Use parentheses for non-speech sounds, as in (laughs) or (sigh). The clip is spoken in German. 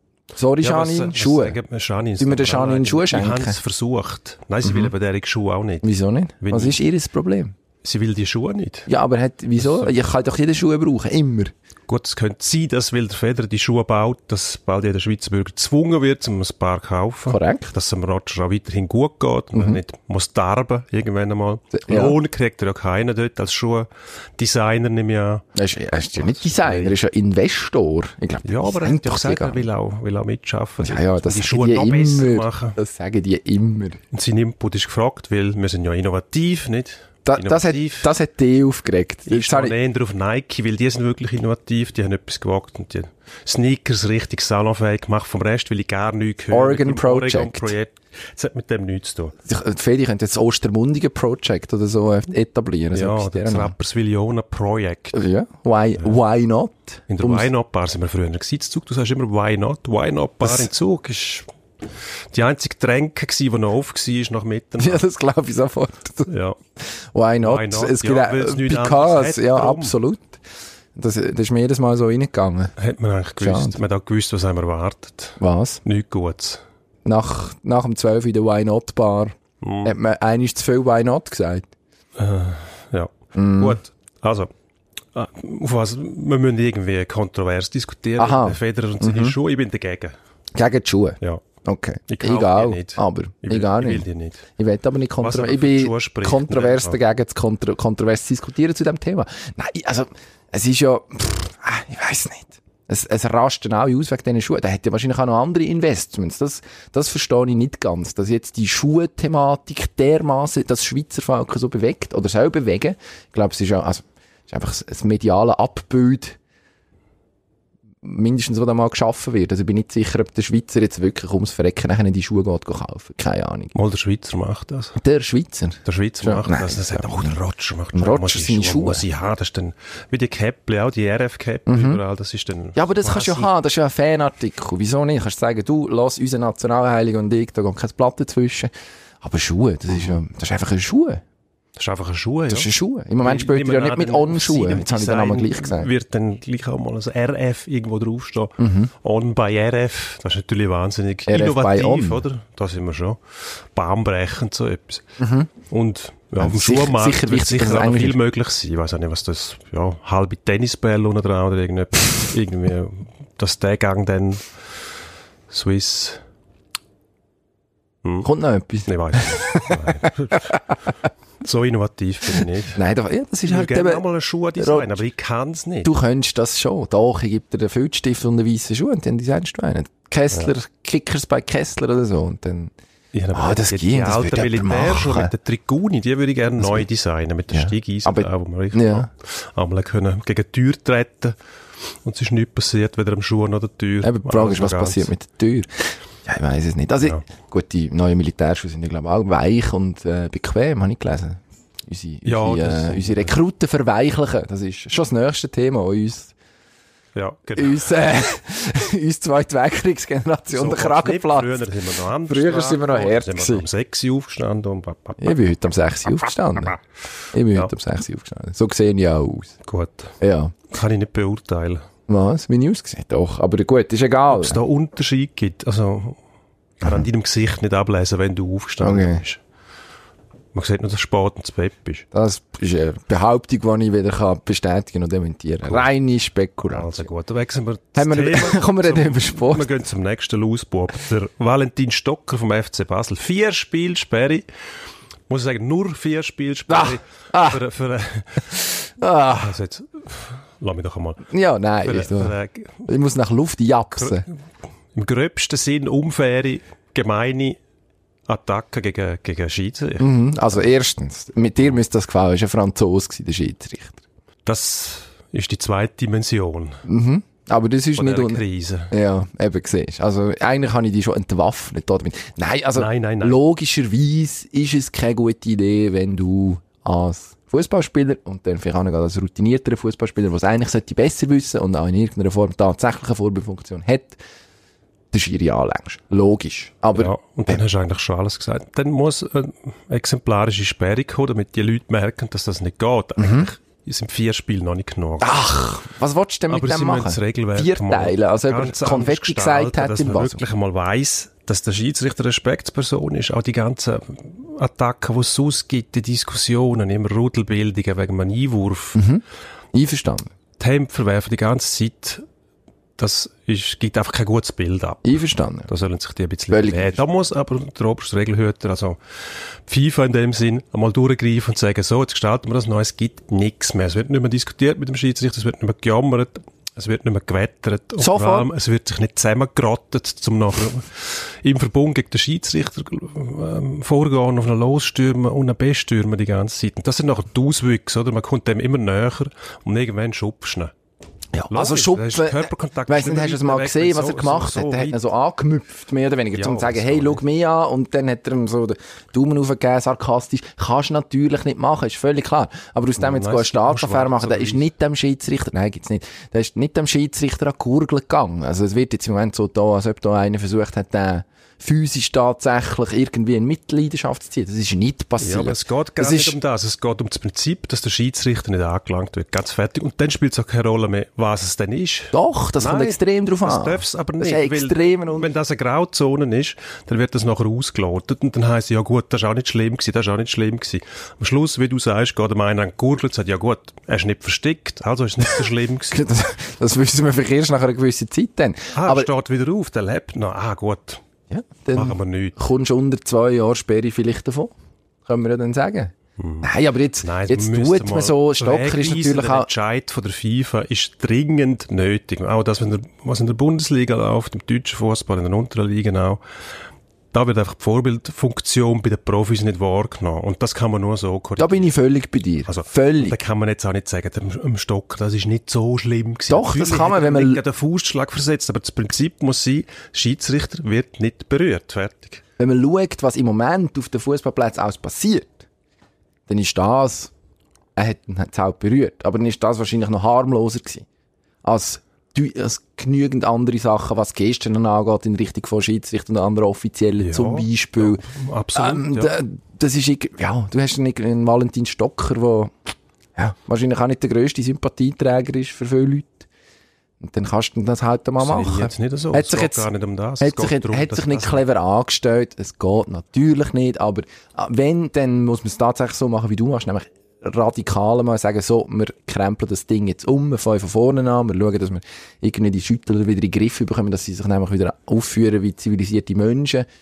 Sorry, Ja, was- äh, Janine, was Schuhe. sagen wir Janine? Tun wir der Janine Schuhe Ich schenken? Mhm. habe es versucht. Nein, sie will eben deren Schuhe auch nicht. Wieso nicht? Wenn Was ich- ist ihr Problem? Sie will die Schuhe nicht. Ja, aber hat, wieso? Ich kann doch jeden Schuh brauchen, immer. Gut, es könnte sein, dass, weil der Federer die Schuhe baut, dass bald jeder Schweizer Bürger gezwungen wird, um ein paar zu kaufen. Korrekt. Mhm. Dass es dem Roger auch weiterhin gut geht und er nicht muss darben irgendwann einmal. Ja. Lohn kriegt er ja keinen dort als Schuhdesigner, nehme ich an. Er ist, er ist ja nicht Designer, er ist ja Investor. Ich glaube, Ja, das aber er sind hat ja doch gesagt, die er gar- will auch, will auch mitschaffen. ja, ja, dass das die sagen Schuhe die noch besser immer. machen. Das sagen die immer. Und sein Input ist gefragt, weil wir sind ja innovativ, nicht? Da, das, hat, Innovativ. das hat die aufgeregt. Ich Jetzt habe schaue ich, eher auf Nike, weil die sind wirklich innovativ, die haben etwas gewagt und die Sneakers richtig salonfähig gemacht. Vom Rest will ich gar nichts hören. Oregon Mit dem Project. Oregon Projekt. Das hat mit dem nichts zu tun. die Fedi könnte jetzt das Ostermundigen Project oder so äh, etablieren. so ja, etwas das deren- Rapperswil-Jona Projekt. ja. Why, why not? Um- In der Um's- Why Not Bar sind wir früher gewesen. Zug, du sagst immer Why Not? Why Not Bar in Zug ist die einzige Tränke gewesen, die noch auf war nach Mitternacht. (laughs) ja, das glaube ich sofort. Ja. Why not? Why not? Es gibt Ja, auch, weil es nichts anderes because, hat, ja, drum. absolut. Das, das ist mir jedes Mal (laughs) so reingegangen. Hat man eigentlich gewusst. Schade. Man hat auch gewusst, was einem erwartet. Was? Nichts Gutes. Nach, nach dem 12 in der Why Not Bar Hm. hat man einiges zu viel Why Not gesagt. Ja. Mhm. Gut, also. äh, Auf was, wir müssen irgendwie kontrovers diskutieren. Aha. Mhm. Der Federer und seine Schuhe, ich bin dagegen. Gegen die Schuhe. Ja. Okay. Ich kaufe Egal. die nicht. Aber, Ich will, egal ich will nicht. die nicht. Ich will aber nicht Was aber kontrovers. für Ich die bin Schuhe spricht, kontrovers in dem dagegen, zu kontro kontrovers zu diskutieren zu diesem Thema. Nein, ich- also, es ist ja, pff, ah, ich weiß nicht. Es, es rasten alle aus wegen diesen Schuhen. Da hätte ja wahrscheinlich auch noch andere Investments. Das, das verstehe ich nicht ganz. Dass jetzt die Schuhe-Thematik dermaßen das Schweizer Falken so bewegt oder soll bewegen. Ich glaube, es ist ja, also, es ist einfach ein mediales Abbild mindestens, was da mal geschaffen wird. Also ich bin nicht sicher, ob der Schweizer jetzt wirklich ums Verrecken nachher die Schuhe geht kaufen. Keine Ahnung. Mal der Schweizer macht das. Der Schweizer. Der Schweizer Ja, macht nein, das. Das sagt auch der Roger macht Im schon Roger mal die seine Schuhe. Muss ich haben. Das ist dann, wie die Käppli, auch die RF-Käppli überall. Das ist dann. Mhm. Ja, aber das kannst du ja haben, das ist ja ein Fanartikel. Wieso nicht? Kannst du sagen, du, lass unseren Nationalheiligen und ich, da geht kein Blatt dazwischen. Aber Schuhe, das ist, ja, das ist einfach ein Schuh. Das ist einfach ein Schuh. Das ja. ist ein Schuh. Im Moment Ich spielt er ja nehme nicht an, mit dann auf On-Schuhen. seinem Jetzt habe ich den Namen Design gleich gesagt. Wird dann gleich auch mal ein RF irgendwo draufstehen. On by RF. Das ist natürlich wahnsinnig RF by innovativ, On. oder? Da sind wir schon. Bahnbrechend, so etwas. Und ja, auf dem Mhm. sicher- Schuhmarkt sicher wird wichtig, dass es sicher auch noch eigentlich viel ist. möglich sein. Ich weiß auch nicht, was das, ja, halbe Tennisbälle unten dran oder (laughs) irgendetwas. irgendwie, dass der Gang dann Swiss, Kommt noch etwas? ich weiß (laughs) nicht. Nein. So innovativ bin ich nicht. Nein, doch, ja, das ist Ich würde halt gerne auch eben, mal einen Schuh designen, aber ich kann es nicht. du könntest das schon. Doch, ich gebe dir den Filzstift und einen weißen Schuh und dann designst du einen. Kessler, Kickers bei Kessler oder so. Und dann, Ja, aber Ah, das die, ging, die das alten würde jemand Militärschuhe machen. mit der Triguni, die würde ich gerne neu designen, mit der Ja. Stiegeisen, Aber- da, wo man richtig ja. einmal können gegen die Tür treten und es ist nichts passiert, weder am Schuh noch der Tür. Also Eben, die Frage ist, was Alles passiert mit der Tür? Ja, ich weiß es nicht. Also, Ja. gut, die neuen Militärschuhe sind ja, glaube ich, auch weich und äh, bequem, habe ich gelesen. Unsere, Ja, das unsere, sind- äh, unsere Rekruten verweichlichen, das ist schon das nächste Thema, das uns, Ja, genau. uns, äh, (laughs) uns zweite Weltkriegsgeneration der Kragen Früher platzt. sind wir noch anders. Früher sind wir noch angekommen, hart sind wir gewesen. um 6 Uhr aufgestanden und bap, bap, bap. Ich bin heute um 6 Uhr aufgestanden. Ich bin heute um 6 Uhr aufgestanden. So sehe ich auch aus. Gut, Ja. kann ich nicht beurteilen. Was? Wie ich ausgesehen? Doch. Aber gut, ist egal. Ob es da Unterschied gibt, also ich kann Mhm. an deinem Gesicht nicht ablesen, wenn du aufgestanden Okay. bist. Man sieht nur, dass du spät ins Bett bist. Das ist eine Behauptung, die ich wieder kann bestätigen und dementieren kann. Reine Spekulation. Also gut, dann wechseln wir das Haben wir Thema. über, (laughs) kommen wir reden über Wir Sport? gehen zum nächsten Lausbub. Der Valentin Stocker vom FC Basel. Vier Spielsperre. Muss ich sagen, nur vier Spielsperre. Ah, ah. Für, für, Also jetzt, lass mich doch einmal. Ja, nein, Für, ich, tu- für, äh, ich muss nach Luft japsen. Im gröbsten Sinn unfaire, gemeine Attacke gegen, gegen Schiedsrichter. Mhm. Also erstens, mit dir müsste das gefallen, ist ein Franzose gewesen, der Schiedsrichter. Das ist die zweite Dimension Aber das ist von nicht dieser un... Krise. Ja, eben, siehst Also eigentlich habe ich die schon entwaffnet. Damit. Nein, also Nein, nein, nein. logischerweise ist es keine gute Idee, wenn du als Fußballspieler und dann vielleicht auch noch als routinierterer Fußballspieler, der es eigentlich sollte besser wissen und auch in irgendeiner Form tatsächlich eine Vorbildfunktion hat, den Schiri anlängst. Logisch. Aber Ja, und dann hast du eigentlich schon alles gesagt. Dann muss eine exemplarische Sperre kommen, damit die Leute merken, dass das nicht geht. Eigentlich sind vier Spiele noch nicht genug. Mhm. Ach, was willst du denn Aber mit sie dem müssen machen? das Regelwerk Vier mal Teile, also über ganz anders Konfetti gestalten, gesagt hat dass in man Basel. wirklich einmal weiss, dass der Schiedsrichter Respektsperson ist. Auch die ganzen Attacken, die es Mhm. sonst gibt, die Diskussionen, immer Rudelbildungen wegen einem Einwurf. Einverstanden. das Hemd verwerfen die ganze Zeit, das ist, gibt einfach kein gutes Bild ab. Einverstanden. Da sollen sich die ein bisschen Völlig wehren. Da muss aber der oberste Regelhüter, also die FIFA in dem Sinn, einmal durchgreifen und sagen, so, jetzt gestalten wir das neu, es gibt nichts mehr. Es wird nicht mehr diskutiert mit dem Schiedsrichter, es wird nicht mehr gejammert, es wird nicht mehr gewettert. Und Sofort. vor allem, es wird sich nicht zusammengerottet, um nachher im Verbund gegen den Schiedsrichter ähm, vorgehen, auf ihn losstürmen und ihn bestürmen die ganze Zeit. Und das sind nachher die Auswüchse, oder? Man kommt dem immer näher und irgendwann schubst du ihn. Ja, logisch, also Schuppen, da ist Körperkontakt weiss nicht, nicht hast du es weit mal weg, wenn gesehen, was so- er gemacht so- so hat? also Er hat ihn weit- so angemüpft, mehr oder weniger, Ja, um zu sagen, das hey, kann schau mich an. Und dann hat er ihm so den Daumen hochgegeben, sarkastisch. Kannst du natürlich nicht machen, ist völlig klar. Aber aus dem jetzt Nein, eine es gibt nur Staatsaffäre machen, der schwarz ist oder nicht dem Schiedsrichter, nein, gibt's nicht, der ist nicht dem Schiedsrichter an die Gurgel gegangen. Also es wird jetzt im Moment so da, als ob da einer versucht hat, den physisch tatsächlich irgendwie in Mitleidenschaft zu ziehen. Das ist nicht passiert. Ja, aber es geht gar Das nicht ist- um das. Es geht um das Prinzip, dass der Schiedsrichter nicht angelangt wird. Ganz fertig. Und dann spielt es auch keine Rolle mehr, was es denn ist. Doch, das kommt Nein, extrem drauf das an. darf es aber Das nicht. ist ein weil extremer Unterschied. wenn das eine Grauzone ist, dann wird das nachher ausgelotet und dann heisst es, ja gut, das ist auch nicht schlimm gewesen, das ist auch nicht schlimm gewesen. Am Schluss, wie du sagst, geht der Mann an die Gurgel und sagt, ja gut, er ist nicht versteckt, also ist es nicht so schlimm gewesen. Das, das wissen wir vielleicht erst nach einer gewissen Zeit dann. Ah, (laughs) aber Ähm, er steht wieder auf, der lebt noch. Ah gut, ja, dann machen wir nichts. kommst du unter zwei Jahre Sperre vielleicht davon. Können wir ja dann sagen. Nein, aber jetzt, Hm. Nein, jetzt wir tut müssen man mal so, Stocker ist wegweisen, natürlich Der auch... Entscheid von der FIFA ist dringend nötig. Auch das, wenn der, was in der Bundesliga läuft, im deutschen Fußball, in der unteren Liga auch, da wird einfach die Vorbildfunktion bei den Profis nicht wahrgenommen. Und das kann man nur so Da korrigieren. bin ich völlig bei dir. Also, Da völlig. kann man jetzt auch nicht sagen, dem, dem Stocker, das ist nicht so schlimm gewesen. Doch, das Natürlich kann man, hat er wenn man- nicht gegen den Faustschlag versetzt, aber das Prinzip muss sein, der Schiedsrichter wird nicht berührt. Fertig. Wenn man schaut, was im Moment auf den Fußballplätzen alles passiert, dann ist das... Er hat ihn jetzt auch berührt. Aber dann ist das wahrscheinlich noch harmloser gewesen. Als, dü- als genügend andere Sachen, was Gesten angeht, in Richtung von Schiedsrichter und anderen Offiziellen Ja, zum Beispiel. Absolut. Ähm, ja. da- Das ist, irgendwie- ja, du hast einen, einen Valentin Stocker, der ja, wahrscheinlich auch nicht der grösste Sympathieträger ist für viele Leute. Und dann kannst du das halt mal sehe ich machen. jetzt nicht so. Hat Es sich geht jetzt, gar nicht um das. Es Hat geht sich, jetzt, darum, hat dass sich nicht das- clever angestellt. Es geht natürlich nicht. Aber ah, wenn, dann muss man es tatsächlich so machen, wie du machst. Nämlich radikal mal sagen, so, wir krempeln das Ding jetzt um, wir fangen von vorne an, wir schauen, dass wir irgendwie die Schüttler wieder in den Griff bekommen, dass sie sich nämlich wieder aufführen wie zivilisierte Menschen.